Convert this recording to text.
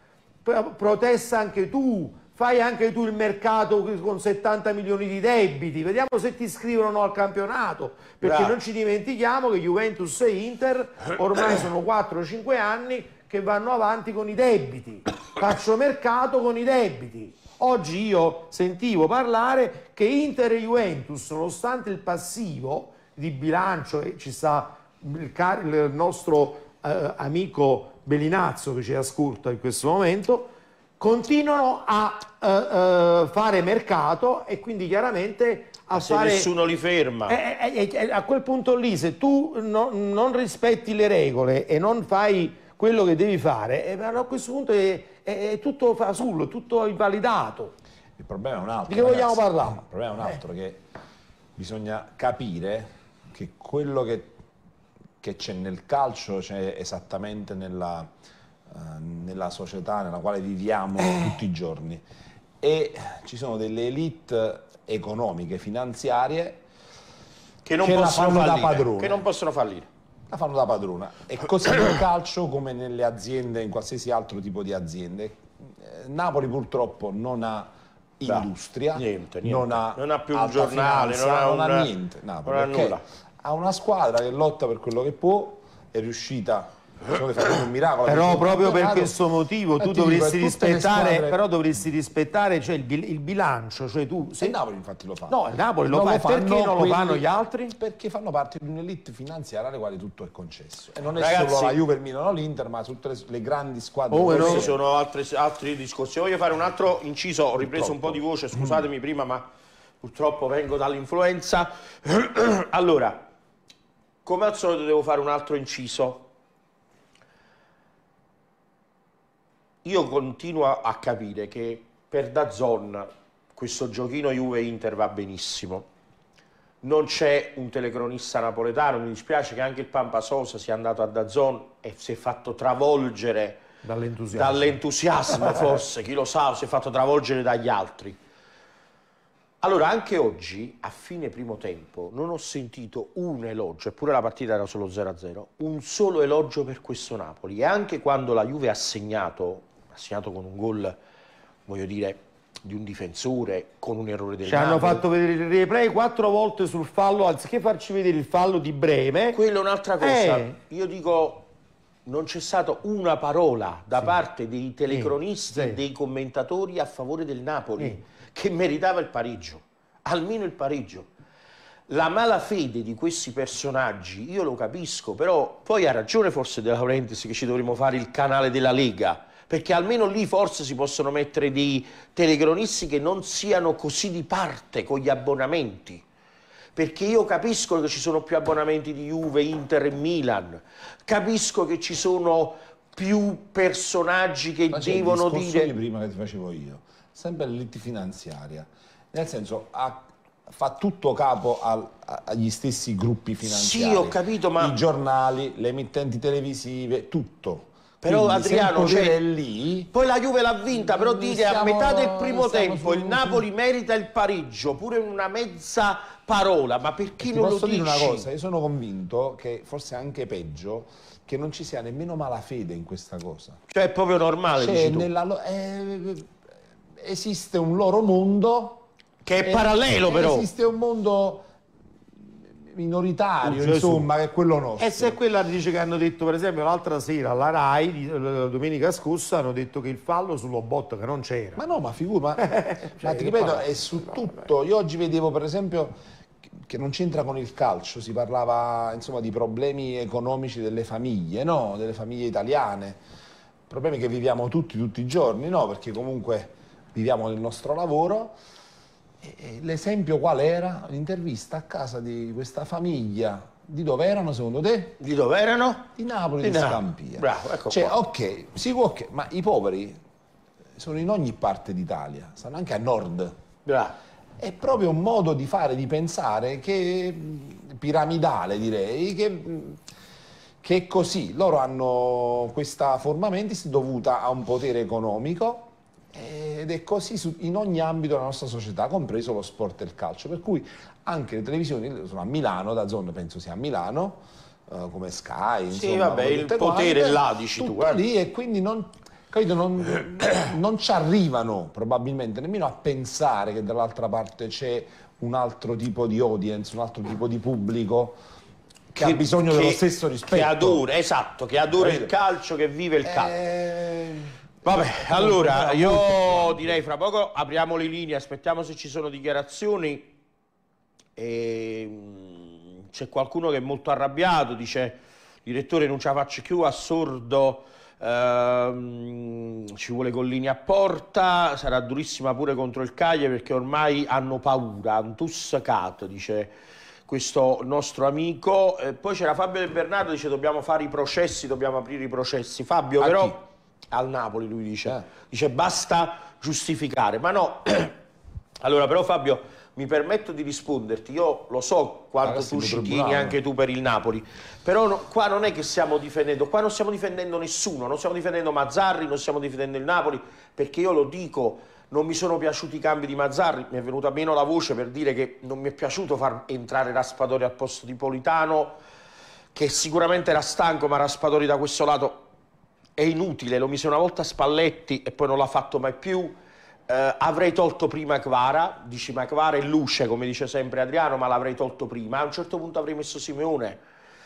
protesta anche tu, fai anche tu il mercato con 70 milioni di debiti, vediamo se ti iscrivono al campionato, perché Bravo. non ci dimentichiamo che Juventus e Inter ormai sono 4-5 anni che vanno avanti con i debiti, faccio mercato con i debiti. Oggi io sentivo parlare che Inter e Juventus, nonostante il passivo di bilancio, e ci sta il, il nostro eh, amico Belinazzo che ci ascolta in questo momento, continuano a eh, eh, fare mercato e quindi chiaramente a Se fare... nessuno li ferma. Eh, eh, eh, a quel punto lì, se tu no- non rispetti le regole e non fai quello che devi fare, eh, allora a questo punto è, è- è tutto fasullo, tutto invalidato. Il problema è un altro. Di che vogliamo ragazzi. parlare? Il problema è un altro, che bisogna capire che quello che, che c'è nel calcio c'è esattamente nella, eh, nella società nella quale viviamo Eh. tutti i giorni. E ci sono delle elite economiche, finanziarie, che non che la possono fanno da fallire. padrone. Che non possono fallire. la fanno da padrona. E così nel calcio come nelle aziende, in qualsiasi altro tipo di aziende. Eh, Napoli purtroppo non ha industria, Niente, niente. non ha, Non ha più un giornale, finanza, non ha un- niente. Napoli, non ha nulla. ha una squadra che lotta per quello che può, è riuscita un miracolo. Però proprio per questo motivo tu dovresti rispettare, squadre- però dovresti rispettare cioè, il, bil- il bilancio, cioè tu se- il Napoli infatti lo fa. No, il Napoli lo Non fa, e perché non lo quelli- fanno gli altri? Perché fanno parte di un'elite finanziaria alle quali tutto è concesso. E non è Ragazzi- solo la Juve, il Milano, l'Inter, ma tutte le, le grandi squadre. Oh, no. Questi sono altri, altri discorsi. Voglio fare un altro inciso, ho ripreso un po' di voce, scusatemi prima, ma purtroppo vengo dall'influenza. allora, come al solito devo fare un altro inciso. Io continuo a capire che per Dazon questo giochino Juve-Inter va benissimo. Non c'è un telecronista napoletano, mi dispiace che anche il Pampa Sosa sia andato a Dazon e si è fatto travolgere Dall'entusiasmo. dall'entusiasmo forse, chi lo sa, si è fatto travolgere dagli altri. Allora, anche oggi, a fine primo tempo, non ho sentito un elogio, eppure la partita era solo 0-0, un solo elogio per questo Napoli. E anche quando la Juve ha segnato, ha segnato con un gol, voglio dire, di un difensore, con un errore del Ci hanno fatto vedere il replay quattro volte sul fallo, anziché farci vedere il fallo di Breme. Quella è un'altra cosa. Eh. Io dico, non c'è stata una parola da parte dei telecronisti Sì. e dei commentatori a favore del Napoli, Sì. che meritava il pareggio, almeno il pareggio. La malafede di questi personaggi, io lo capisco, però poi ha ragione forse De Laurentiis che ci dovremmo fare il canale della Lega, perché almeno lì forse si possono mettere dei telecronisti che non siano così di parte con gli abbonamenti perché io capisco che ci sono più abbonamenti di Juve, Inter e Milan, capisco che ci sono più personaggi che Ma devono dire... di prima che ti facevo io, sempre l'elite finanziaria, nel senso ha- fa tutto capo al- a- agli stessi gruppi finanziari. Sì, ho capito, ma- I giornali, le emittenti televisive, tutto. Però Quindi, Adriano, potere cioè, lì, Poi la Juve l'ha vinta, però dite a stiamo- metà del primo tempo il Napoli merita il pareggio, pure in una mezza parola, ma perché non lo posso dici? dire una cosa, io sono convinto che forse anche peggio che non ci sia nemmeno malafede in questa cosa. Cioè è proprio normale, Cioè, nella lo- eh, esiste un loro mondo Che è parallelo però. Esiste un mondo minoritario, insomma, che è quello nostro. E se quella dice che hanno detto, per esempio, l'altra sera alla Rai, la domenica scorsa, hanno detto che il fallo sullo botto che non c'era. Ma no, ma figura, ma, ma ti ripeto, parla- è su tutto. Io oggi vedevo, per esempio, che- non c'entra con il calcio, si parlava insomma di problemi economici delle famiglie, no? Delle famiglie italiane, problemi che viviamo tutti, tutti i giorni, no? Perché comunque viviamo del nostro lavoro. L'esempio qual era? L'intervista a casa di questa famiglia. Di dove erano secondo te? Di dove erano? Di Napoli, Di di, Napoli. Scampia. Bravo, ecco cioè, qua. ok, sì, ok, ma i poveri sono in ogni parte d'Italia, stanno anche a nord. Bravo. È proprio un modo di fare, di pensare che piramidale, direi, che, che è così. Loro hanno questa forma mentis dovuta a un potere economico ed è così in ogni ambito della nostra società, compreso lo sport e il calcio. Per cui anche le televisioni sono a Milano, da zona penso sia a Milano, eh, come Sky. Sì, insomma, vabbè, come il potere quante, là, dici tu, eh. lì e quindi non, capito, non, non ci arrivano probabilmente nemmeno a pensare che dall'altra parte c'è un altro tipo di audience, un altro tipo di pubblico che, ha bisogno dello stesso rispetto. Che adora, esatto, che adora il calcio, che vive il calcio. Eh, Vabbè, allora io direi fra poco apriamo le linee, aspettiamo se ci sono dichiarazioni. E, mm, c'è qualcuno che è molto arrabbiato, dice direttore non ce la faccio più, assurdo Ehm, ci vuole Gollini a porta, sarà durissima pure contro il Cagliari perché ormai hanno paura, Antus Cat, dice questo nostro amico. E poi c'era Fabio De Bernardo, dice dobbiamo fare i processi, dobbiamo aprire i processi. Fabio A però chi? Al Napoli lui dice, Eh. dice basta giustificare, ma no. allora però Fabio mi permetto di risponderti, io lo so quanto tu mi ci trovo tieni bravo. anche tu per il Napoli, però no- qua non è che stiamo difendendo, qua non stiamo difendendo nessuno, non stiamo difendendo Mazzarri, non stiamo difendendo il Napoli, perché io lo dico, non mi sono piaciuti i cambi di Mazzarri, mi è venuta meno la voce per dire che non mi è piaciuto far entrare Raspadori al posto di Politano, che sicuramente era stanco, ma Raspadori da questo lato è inutile, lo mise una volta a Spalletti e poi non l'ha fatto mai più. Eh, avrei tolto prima Kvara, dici ma Kvara è luce, come dice sempre Adriano, ma l'avrei tolto prima. A un certo punto avrei messo Simeone.